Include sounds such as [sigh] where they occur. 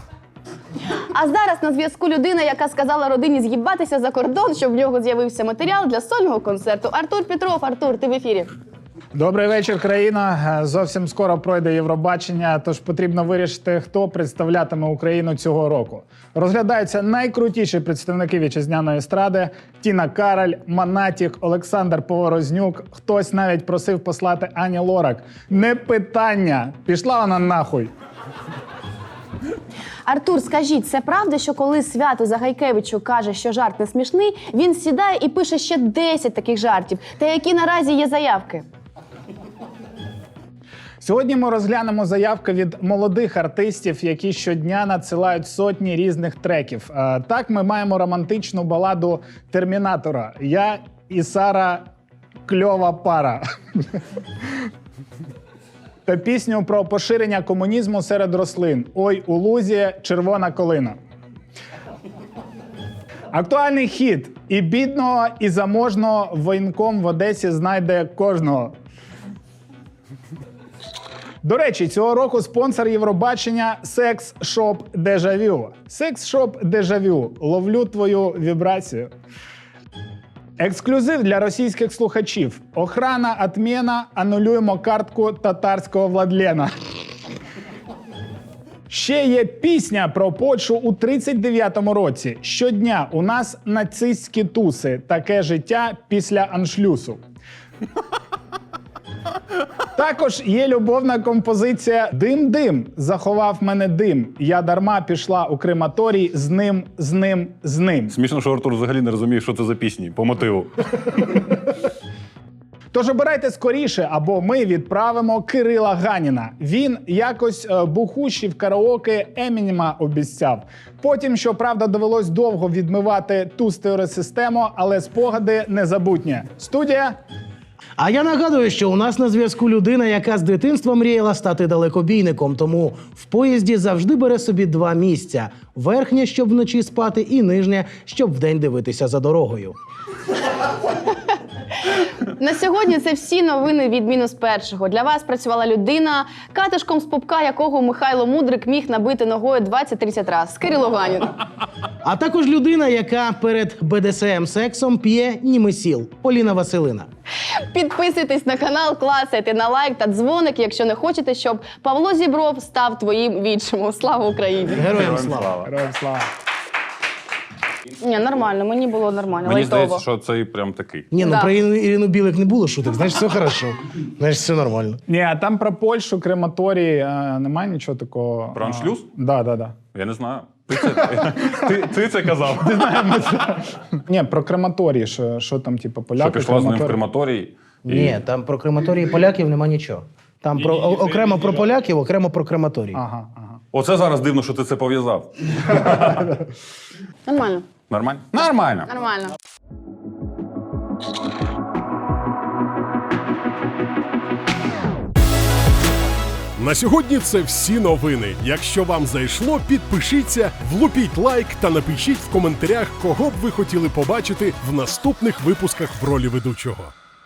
А зараз на зв'язку людина, яка сказала родині з'їбатися за кордон, щоб в нього з'явився матеріал для сольного концерту. Артур Петров, Артур, ти в ефірі. Добрий вечір, країна. Е, Зовсім скоро пройде Євробачення, тож потрібно вирішити, хто представлятиме Україну цього року. Розглядаються найкрутіші представники вітчизняної естради: Тіна Кароль, Манатік, Олександр Поворознюк. Хтось навіть просив послати Ані Лорак. Не питання. Пішла вона нахуй. Артур, скажіть, це правда, що коли свято Загайкевичу каже, що жарт не смішний, він сідає і пише ще 10 таких жартів, та які наразі є заявки? Сьогодні ми розглянемо заявки від молодих артистів, які щодня надсилають сотні різних треків. Е, Так, ми маємо романтичну баладу Термінатора. Я і Сара кльова пара. [laughs] Та пісню про поширення комунізму серед рослин. Ой, у лузі червона колина. Актуальний хіт і бідного, і заможного воєнком в Одесі знайде кожного. До речі, цього року спонсор Євробачення Секс Шоп Дежавю. Секс Шоп Дежавю. Ловлю твою вібрацію. Ексклюзив для російських слухачів. Охрана отмена. Анулюємо картку татарського Владлена. Ще є пісня про Польщу у 39-му році. Щодня у нас нацистські туси. Таке життя після аншлюсу. Також є любовна композиція Дим-дим. Заховав мене дим. Я дарма пішла у крематорій з ним, з ним, з ним. Смішно, що Артур взагалі не розуміє, що це за пісні по мотиву. Тож обирайте скоріше, або ми відправимо Кирила Ганіна. Він якось е, бухущий в караоке Емініма обіцяв. Потім, щоправда, довелось довго відмивати ту стереосистему, але спогади незабутні. Студія А я нагадую, що у нас на зв'язку людина, яка з дитинства мріяла стати далекобійником, тому в поїзді завжди бере собі два місця: верхнє, щоб вночі спати, і нижнє, щоб вдень дивитися за дорогою. На сьогодні це всі новини від мінус першого. Для вас працювала людина, катишком з пупка якого Михайло Мудрик міг набити ногою 20-30 разів. Кирило Ганін. А також людина, яка перед БДСМ сексом п'є німесіл Поліна Василина. Підписуйтесь на канал, клацайте на лайк та дзвоник, якщо не хочете, щоб Павло Зібров став твоїм відчимом. Слава Україні! Героям слава! Героям слава. Ні, нормально, мені було нормально. Мені лайтово. здається, що цей прям такий. Ні, ну Да. про Ірину, Ірину Білик не було шуток, значить все хорошо. Значить, все нормально. Ні, а там про Польщу, крематорій е, немає нічого такого. Про аншлюз? Так, да, да, да. Я не знаю. Ти це, ти, ти це казав. Ні, про крематорії, що, що там, типу, Що пішла з ним в крематорій. крематорій. і- Ні, там про крематорії поляків нема нічого. Там про о- окремо про поляків, окремо про крематорії. Ага, ага. Оце зараз дивно, що ти це пов'язав. Нормально, Нормально? Нормально. нормально. На сьогодні це всі новини. Якщо вам зайшло, підпишіться, влупіть лайк та напишіть в коментарях, кого б ви хотіли побачити в наступних випусках в ролі ведучого.